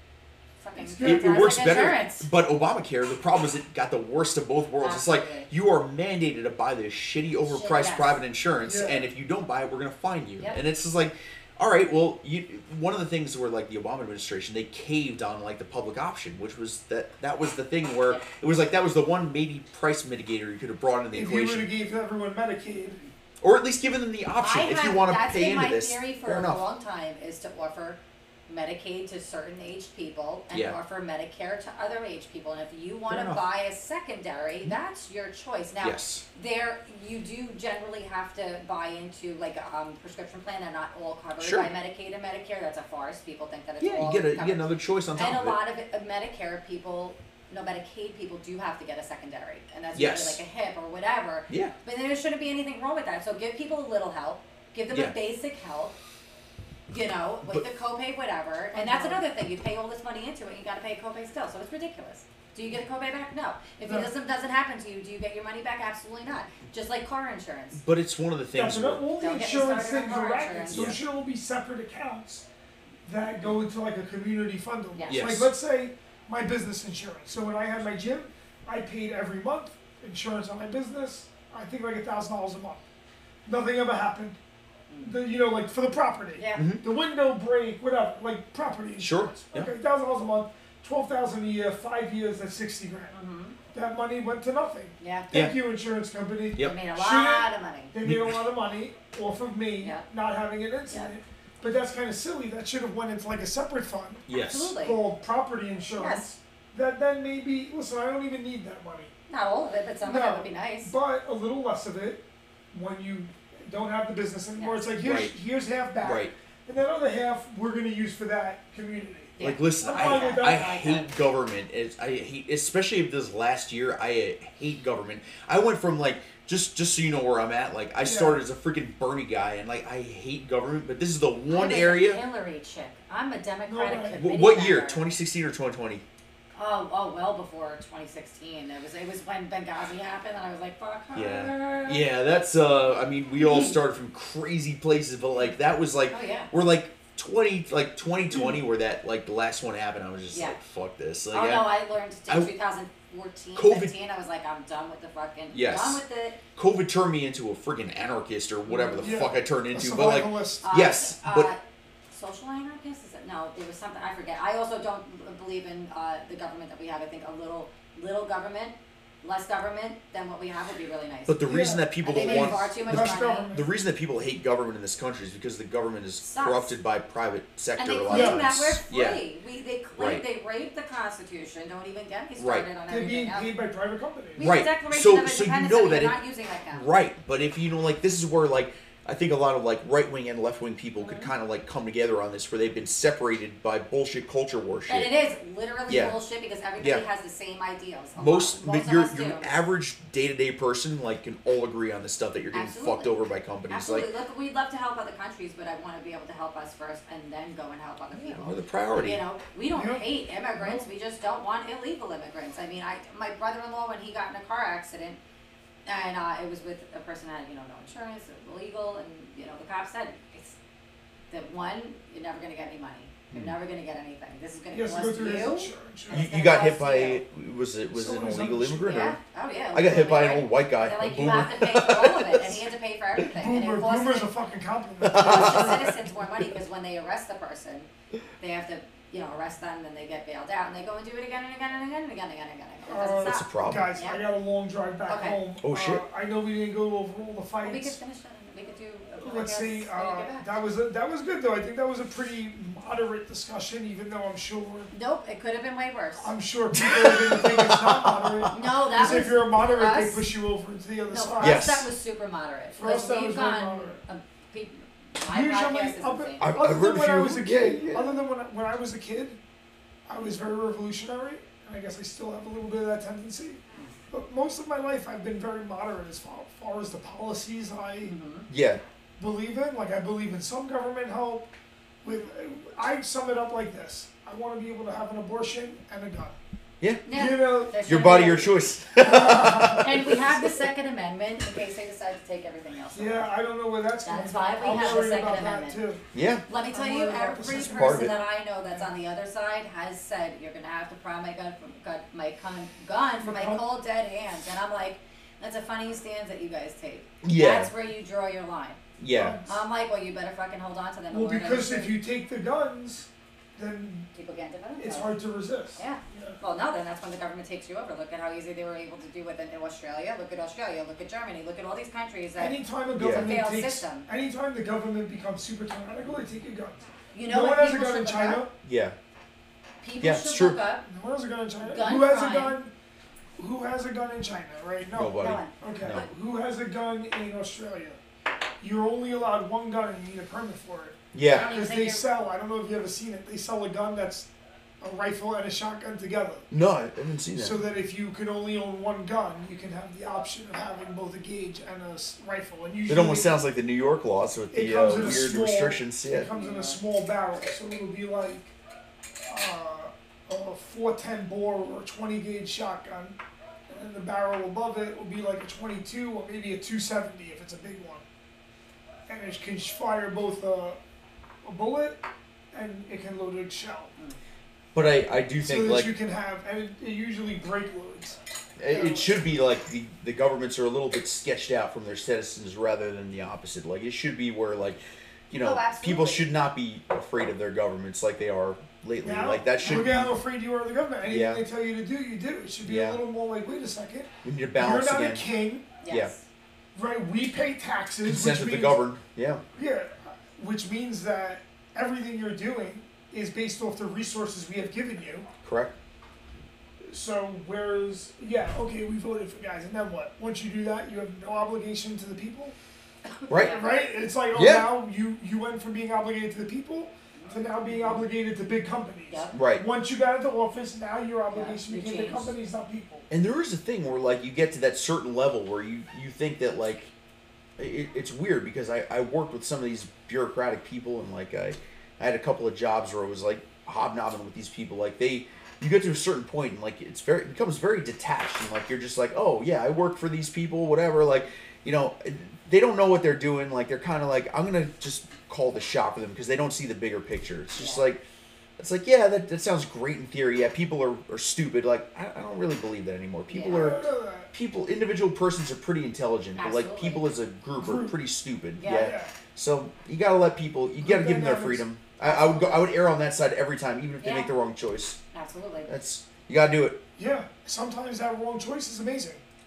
fucking. It's good. It, it works fantastic better, Insurance. but Obamacare. The problem is it got the worst of both worlds. It's like Absolutely. you are mandated to buy this shitty, overpriced yes. private insurance, Yeah. and if you don't buy it, we're gonna fine you. Yep. And it's just like, all right, well, you. One of the things where like the Obama administration, they caved on like the public option, which was that that was the thing where Yep. it was like that was the one maybe price mitigator you could have brought into the if you would equation, have gave everyone Medicaid, or at least given them the option I if have, you want to that's pay been into my this. theory for Fair a enough. long time is to offer Medicaid to certain aged people and Yeah. offer Medicare to other aged people. And if you want Fair to enough. buy a secondary, that's your choice. Now, Yes. there you do generally have to buy into like a um, prescription plan. They're not all covered Sure. by Medicaid and Medicare. That's a farce. People think that it's Yeah, you all get a, you covered. get another choice on top and of a it. lot of, it, of Medicare people, no Medicaid people do have to get a secondary, and that's Yes. usually like a hip or whatever. Yeah. But there shouldn't be anything wrong with that. So give people a little help. Give them Yeah. a basic help. You know, with But- Uh-huh. the copay, whatever. And that's another thing. You pay all this money into it, you got to pay a copay still. So it's ridiculous. Do you get a copay back? No. If No. it doesn't doesn't happen to you, do you get your money back? Absolutely not. Just like car insurance. But it's one of the things. that's where- not all the Don't get me insurance started on things car are rackets. insurance. So Yeah. it should all be separate accounts that go into like a community fund. Yes. Yes. Like let's say my business insurance. So when I had my gym, I paid every month insurance on my business. I think like a thousand dollars a month. Nothing ever happened. The, you know, like for the property. Yeah. Mm-hmm. The window break, whatever, like property Sure, insurance. yeah. Okay, thousand dollars a month, twelve thousand a year, five years, that's sixty grand. Mm-hmm. That money went to nothing. Yeah. Thank you, insurance company. Yep. I made a Shouldn't- lot of money. They made a lot of money off of me Yeah. not having an incident. But that's kind of silly. That should have went into like a separate fund Yes. Absolutely. called property insurance. Yes. That then maybe listen. I don't even need that money, Not all of it, but some of No. it would be nice. but a little less of it when you don't have the business anymore. Yeah. It's like here's Right. here's half back. Right. and that other half we're going to use for that community. Like, Yeah. listen, I'm fine I, with that. I I like hate that. government. It's, I hate, especially if this last year, I uh, hate government. I went from like just just so you know where I'm at. Like, I started as a freaking Bernie guy, and like I hate government. But this is the one I'm a area. Hillary chick. I'm a No, Democratic. right. Wh- committee What year? member. 2016 or 2020? Oh, oh, well before 2016. It was it was when Benghazi happened, and I was like, fuck her. Yeah. Yeah, that's uh I mean we all started from crazy places, but like that was like Oh, yeah. we're like twenty like twenty twenty where that like the last one happened, I was just Yeah. like fuck this. Like Oh I- no, I learned I- in 2014, COVID 15. I was like, I'm done with the fucking. Yes. Done with it. COVID turned me into a freaking anarchist or whatever the Yeah. fuck I turned A into, but like survivalist. Uh, Yes, uh, but- Social anarchist? Is it? No, there was something I forget. I also don't b- believe in uh, the government that we have. I think a little little government, less government than what we have would be really nice. but the reason Yeah. that people I think don't they want far too much Less money. government. the reason that people hate government in this country is because the government is Sucks. corrupted by private sector And they a lot claim of that times. we're free. Yeah. We, they claim Right. they rape the Constitution. Don't even get me Right. started on They're being everything else. paid by private companies. We Right. have a Declaration So- of Independence so you and know we that are it- not using that now. Right, but if you know, like, this is where, like, I think a lot of, like, right wing and left wing people could Mm-hmm. kind of, like, come together on this where they've been separated by bullshit culture war shit. And it is literally Yeah. bullshit because everybody Yeah. has the same ideals. A lot- Most, most of your, us your do. average day to day person, like, can all agree on the stuff that you're getting Absolutely. fucked over by companies. Absolutely. Like, Look, we'd love to help other countries, but I want to be able to help us first and then go and help other people. we're the priority. You know, we don't Yeah. hate immigrants. We just don't want illegal immigrants. I mean, I my brother-in-law when he got in a car accident, and uh, it was with a person that had you know no insurance, it was illegal, and you know the cop said it's that one you're never going to get any money. Hmm. You're never going to get anything. This is going He to has to go cost through his you. insurance. You, It's you gonna got hit cost by, you. was it was it an Someone who's illegal under- immigrant? Yeah. Or? Oh yeah. I got hit by Right. an old white guy. They're a like, you boomer. have to pay for all of it, and he had to pay for everything. and Boomer, it cost boomer's a him- fucking It compliment. costs the citizens more money because when they arrest the person, they have to, you know, arrest them and they get bailed out and they go and do it again and again and again and again and again and again. It Uh, doesn't That's a stop. problem. Guys, I Yeah. got a long drive back Okay. home. Oh, shit. Uh, I know we didn't go over all the Well, we could fights. finish it. We could do. a Let's podcast see. when you Uh, get back. that was a, that was good though. I think that was a pretty moderate discussion, even though I'm sure Nope, it could have been way worse. I'm sure people are going to think it's not moderate. No, that Because if was. you're a moderate, us. they push you over to the other No, for side. Yes. us that was super moderate. For Like, us, that we've was very gone, moderate. uh, pe- my Usually, podcast is up- insane. I- other heard than a when I few- was a kid, yeah, yeah. other than when I, when I was a kid, I was very revolutionary, and I guess I still have a little bit of that tendency. But most of my life, I've been very moderate as far, far as the policies I Yeah. believe in. Like I believe in some government help. With I sum it up like this: I want to be able to have an abortion and a gun. Yeah. Yeah, You know, there Your shouldn't body, be your any- choice. And we have the Second Amendment in case they decide to take everything else. away. yeah, I don't know where that's going. That's why we I'm have the worried Second about Amendment. that too. yeah. Let me tell I'm you, worried about every this as person part of it. that I know that's on the other side has said, "You're gonna have to pry my gun from gun, my con, gun from my Gun. cold dead hands," and I'm like, "That's a funny stance that you guys take. Yeah. That's where you draw your line." Yeah. I'm like, "Well, you better fucking hold on to them." and Um, Well, learn because if everything." you take the guns, then people can't defend it's themselves. hard to resist. Yeah. Well, no, then that's when the government takes you over. Look at how easy they were able to do it in in Australia. Look at Australia. Look at Germany. Look at all these countries that Anytime a It's a government failed takes, system. anytime the government becomes super tyrannical, they take a gun. you know. no what one has a people gun in should look China. up? Yeah. People Yeah, it's should true. look up. No one has a gun in China. Gun who has crime. a gun? Who has a gun in China? Right? No. Nobody. No one. Okay. No. Who has a gun in Australia? You're only allowed one gun, and you need a permit for it. I Yeah. don't even Because think they you're- sell. I don't know if you ever seen it. They sell a gun that's a rifle and a shotgun together. No, I haven't seen that. So that if you can only own one gun, you can have the option of having both a gauge and a s- rifle. And usually It almost sounds like the New York laws with It the uh, comes in a weird small- restrictions. Yeah. It comes in a small barrel, so it'll be like uh, a 410 bore or 20 gauge shotgun, and then the barrel above it will be like a 22 or maybe a 270 if it's a big one, and it can sh- fire both a, a bullet and it can load a shell, But I, I do so think that like you can have and it, it usually break loads. it, it should be like the, the governments are a little bit sketched out from their citizens rather than the opposite. Like it should be where like you know Oh, absolutely. people should not be afraid of their governments like they are lately. Now, like that should look be, at how afraid you are of the government. Anything Yeah. they tell you to do, you do. It should be Yeah. a little more like, wait a second, we need to you're balance not again. a king. Yes. Right, we pay taxes, Consent which of the means, governed. Yeah. Yeah, which means that everything you're doing is based off the resources we have given you. Correct. So whereas, yeah, okay, we voted for guys, and then what? Once you do that, you have no obligation to the people. Right? right? It's like, oh, Yeah. now you, you went from being obligated to the people to now being obligated to big companies. Yep. Right. Once you got into office, now your obligation you became the changed. companies, not people. And there is a thing where like you get to that certain level where you you think that like it, it's weird because I I worked with some of these bureaucratic people and like I I had a couple of jobs where I was like hobnobbing with these people like they you get to a certain point and like it's very it becomes very detached and like you're just like oh yeah I work for these people whatever like you know they don't know what they're doing like they're kind of like I'm gonna just call the shot for them because they don't see the bigger picture it's just Yeah. like it's like, yeah, that, that sounds great in theory. Yeah, people are, are stupid. Like, I, I don't really believe that anymore. People Yeah. are, Uh, people, individual persons are pretty intelligent, but like Absolutely. people as a group are Group. pretty stupid. Yeah. Yeah. yeah. So you gotta let people, you gotta Group give them their dynamics. freedom. I, I would go, I would err on that side every time, even if they Yeah. make the wrong choice. Absolutely. That's, you gotta do it. Yeah. Sometimes that wrong choice is amazing.